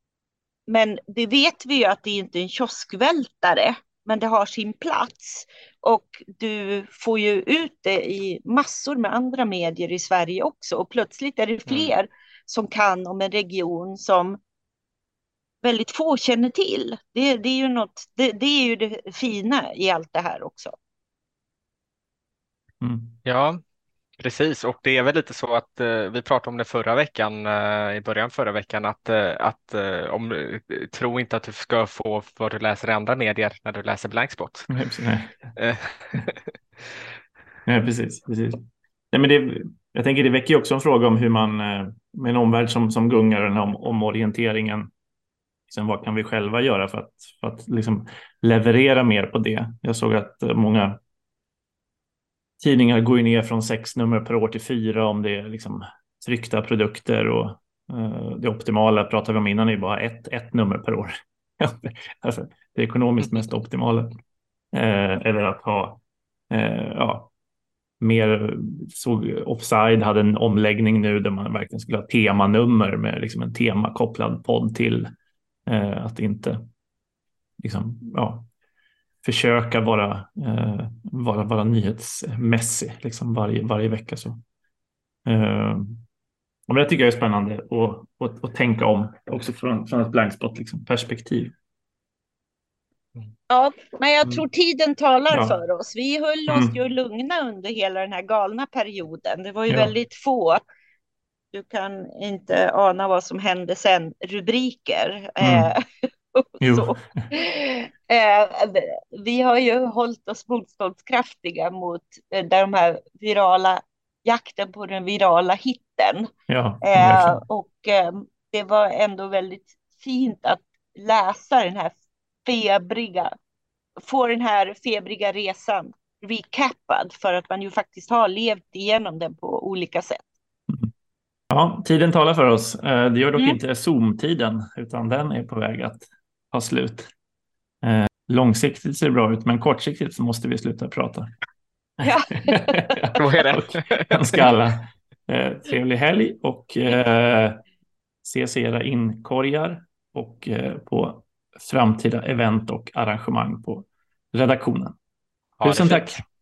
men det vet vi ju att det inte är en kioskvältare, men det har sin plats. Och du får ju ut det i massor med andra medier i Sverige också. Och plötsligt är det mm. fler mm som kan om en region som väldigt få känner till. Det, det är ju något, det, det, är ju det fina i allt det här också. Mm. Ja, precis. Och det är väl lite så att eh, vi pratade om det förra veckan, eh, i början förra veckan, att, eh, att eh, om, eh, tro inte att du ska få vad du läser i andra medier när du läser Blankspot. Nej, nej. nej precis. precis. Nej, men det, jag tänker det väcker också en fråga om hur man eh, med en omvärld som, som gungar den om, omorienteringen. Liksom, vad kan vi själva göra för att, för att liksom leverera mer på det? Jag såg att eh, många tidningar går ner från sex nummer per år till fyra om det är liksom tryckta produkter och uh, det optimala pratar vi om innan är bara ett, ett nummer per år. alltså, det ekonomiskt mest optimala. Uh, eller att ha uh, ja, mer såg Offside hade en omläggning nu där man verkligen skulle ha temanummer med liksom en temakopplad podd till eh, att inte liksom, ja, försöka vara, eh, vara, vara nyhetsmässig liksom varje, varje vecka. Så. Eh, men det tycker jag är spännande att, att, att tänka om också från, från ett blankspot liksom, perspektiv. Ja, men jag tror mm. tiden talar ja. för oss. Vi höll oss mm. ju lugna under hela den här galna perioden. Det var ju ja. väldigt få. Du kan inte ana vad som hände sen. Rubriker. Mm. Eh. Eh, vi har ju hållit oss motståndskraftiga mot eh, de här virala jakten på den virala hitten. Ja, eh, och eh, det var ändå väldigt fint att läsa den här febriga, få den här febriga resan recappad för att man ju faktiskt har levt igenom den på olika sätt. Ja, tiden talar för oss. Eh, det gör dock mm. inte Zoom-tiden, utan den är på väg att ta slut. Eh, långsiktigt ser det bra ut, men kortsiktigt så måste vi sluta prata. Ja, så är det. Önskar alla eh, trevlig helg och eh, ses era inkorgar och eh, på framtida event och arrangemang på redaktionen. Tusen tack.